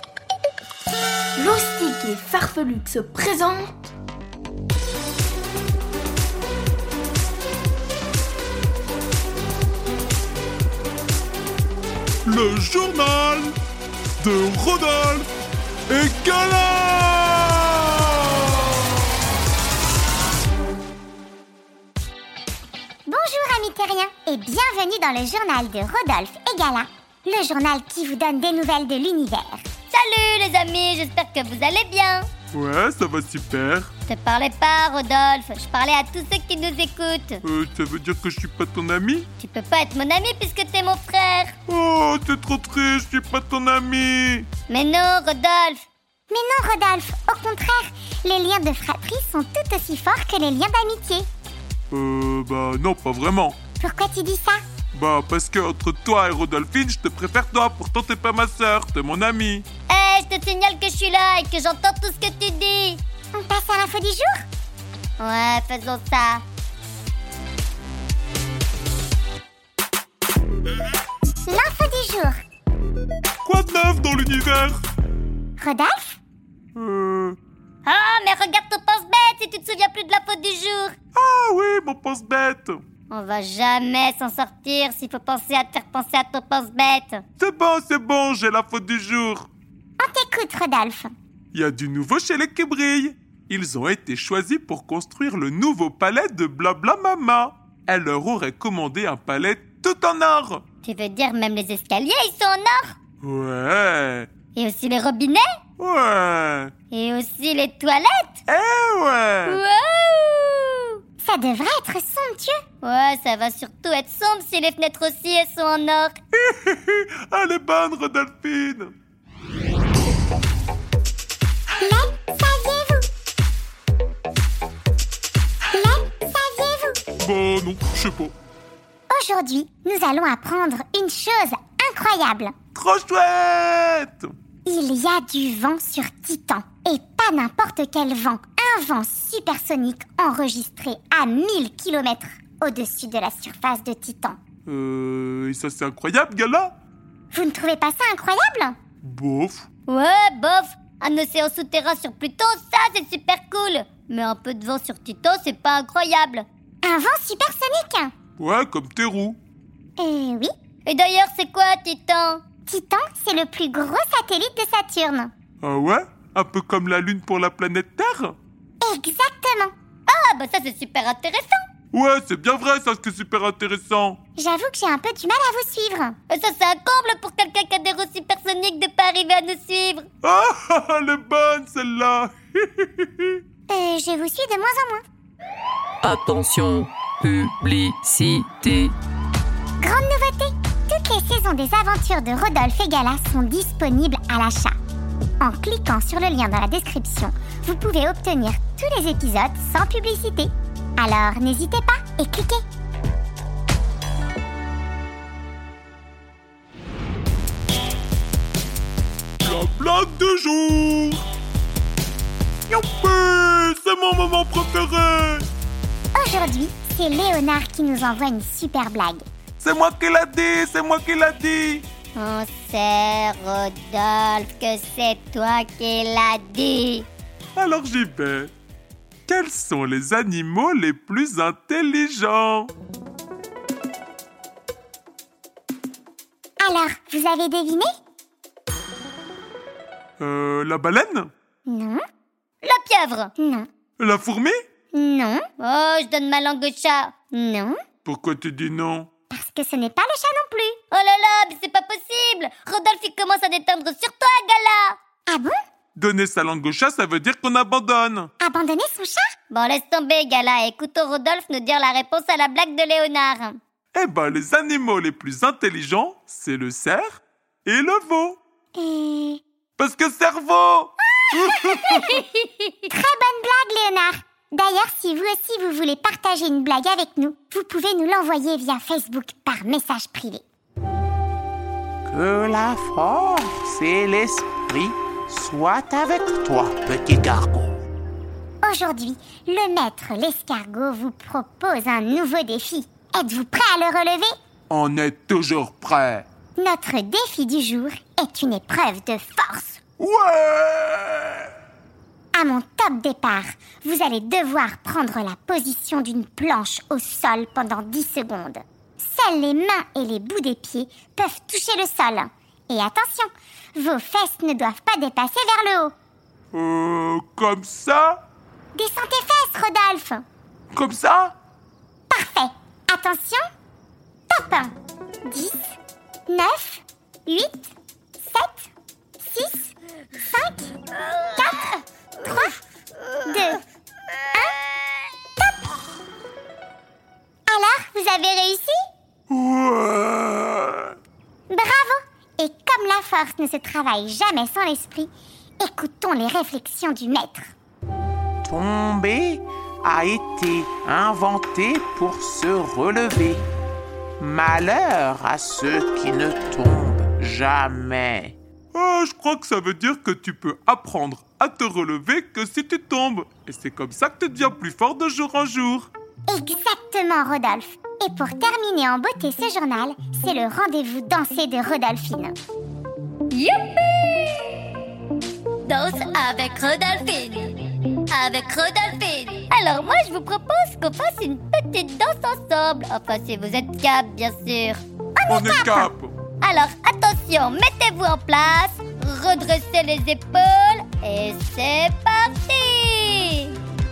Loustic et Farfelux se présentent Le journal de Rodolphe et Gala Bonjour amis terriens et bienvenue dans le journal de Rodolphe et Gala, le journal qui vous donne des nouvelles de l'univers. Salut les amis, j'espère que vous allez bien. Ouais, ça va super. Je te parlais pas, Rodolphe. Je parlais à tous ceux qui nous écoutent. Euh, ça veut dire que je suis pas ton ami Tu peux pas être mon ami puisque t'es mon frère. Oh, t'es trop triste, je suis pas ton ami Mais non, Rodolphe. Mais non Rodolphe, au contraire, les liens de fratrie sont tout aussi forts que les liens d'amitié. Euh, bah non, pas vraiment. Pourquoi tu dis ça Bah, parce que entre toi et Rodolphine, je te préfère toi, pourtant t'es pas ma sœur, t'es mon ami. Hé, Eh, je te signale que je suis là et que j'entends tout ce que tu dis. On passe à l'info du jour Ouais, faisons ça. L'info du jour. Quoi de neuf dans l'univers Rodolphe Euh... Oh, mais regarde ton pense-bête si tu te souviens plus de la faute du jour. Ah oui, mon pense-bête On va jamais s'en sortir s'il faut penser à te faire penser à ton pense-bête. C'est bon, c'est bon, j'ai la faute du jour. On t'écoute Rodolphe. Il y a du nouveau chez les Québrilles. Ils ont été choisis pour construire le nouveau palais de Blabla Mama. Elle leur aurait commandé un palais tout en or. Tu veux dire même les escaliers, ils sont en or Ouais. Et aussi les robinets Ouais. Et aussi les toilettes Eh ouais. Waouh Ça devrait être somptueux. Ouais, ça va surtout être sombre si les fenêtres aussi elles sont en or. Elle est bonne, Rodolphine. Le saviez-vous Le saviez-vous Bon, non, je sais pas. Aujourd'hui, nous allons apprendre une chose incroyable. Trop chouette. Il y a du vent sur Titan. Et pas n'importe quel vent. Un vent supersonique enregistré à 1000 km au-dessus de la surface de Titan. Euh, et ça c'est incroyable, Gala. Vous ne trouvez pas ça incroyable Bof. Ouais, bof Un océan souterrain sur Pluton, ça c'est super cool Mais un peu de vent sur Titan, c'est pas incroyable Un vent supersonique Ouais, comme tes roues. Euh oui. Et d'ailleurs, c'est quoi Titan Titan, c'est le plus gros satellite de Saturne. Ah ouais Un peu comme la Lune pour la planète Terre Exactement. Ah bah ça c'est super intéressant Ouais, c'est bien vrai, ça, c'est super intéressant. J'avoue que j'ai un peu du mal à vous suivre. Et ça c'est un comble pour quelqu'un qui a des roues supersoniques de pas arriver à nous suivre Ah, ah, ah, elle est bonne celle-là Euh, je vous suis de moins en moins. Attention, publicité. Grande nouveauté Toutes les saisons des aventures de Rodolphe et Gala sont disponibles à l'achat. En cliquant sur le lien dans la description, vous pouvez obtenir tous les épisodes sans publicité. Alors n'hésitez pas et cliquez La blague du jour Youpi C'est mon moment préféré Aujourd'hui, c'est Léonard qui nous envoie une super blague. C'est moi qui l'a dit, c'est moi qui l'a dit On sait, Rodolphe, que c'est toi qui l'as dit Alors j'y vais. Quels sont les animaux les plus intelligents Alors, vous avez deviné Euh, la baleine Non, La pieuvre non, La fourmi non, Oh, je donne ma langue au chat non, Pourquoi tu dis non parce que ce n'est pas le chat non plus. Oh là là, mais c'est pas possible Rodolphe, il commence à déteindre sur toi, Gala Ah bon Donner sa langue au chat, ça veut dire qu'on abandonne Abandonner son chat Bon, laisse tomber, Gala, écoutons Rodolphe nous dire la réponse à la blague de Léonard. Eh ben, les animaux les plus intelligents, c'est le cerf et le veau. Et... Parce que cerveau Très bonne blague, Léonard. D'ailleurs, si vous aussi vous voulez partager une blague avec nous, vous pouvez nous l'envoyer via Facebook par message privé. Que la force et l'esprit soient avec toi, petit gargot. Aujourd'hui, le maître l'escargot vous propose un nouveau défi. Êtes-vous prêt à le relever On est toujours prêt. Notre défi du jour est une épreuve de force. Ouais À mon top départ, vous allez devoir prendre la position d'une planche au sol pendant 10 secondes. Seules les mains et les bouts des pieds peuvent toucher le sol. Et attention, vos fesses ne doivent pas dépasser vers le haut. Euh, comme ça Descends tes fesses, Rodolphe. Comme ça Parfait. Attention. Top 10, 9, 8, 7, 6, 5, 4, 3, 2, 1. Top Alors, vous avez réussi Ouais Bravo Et comme la force ne se travaille jamais sans l'esprit, écoutons les réflexions du maître. Tomber a été inventé pour se relever. Malheur à ceux qui ne tombent jamais. Ah, je crois que ça veut dire que tu peux apprendre à te relever que si tu tombes. Et c'est comme ça que tu deviens plus fort de jour en jour. Exactement, Rodolphe. Et pour terminer en beauté ce journal, c'est le rendez-vous dansé de Rodolphine. Danse avec Rodolphine. Avec Rodolphine. Alors moi, je vous propose qu'on fasse une petite danse ensemble. Enfin, si vous êtes cap, bien sûr. On est cap Alors attention, mettez-vous en place, redressez les épaules et c'est parti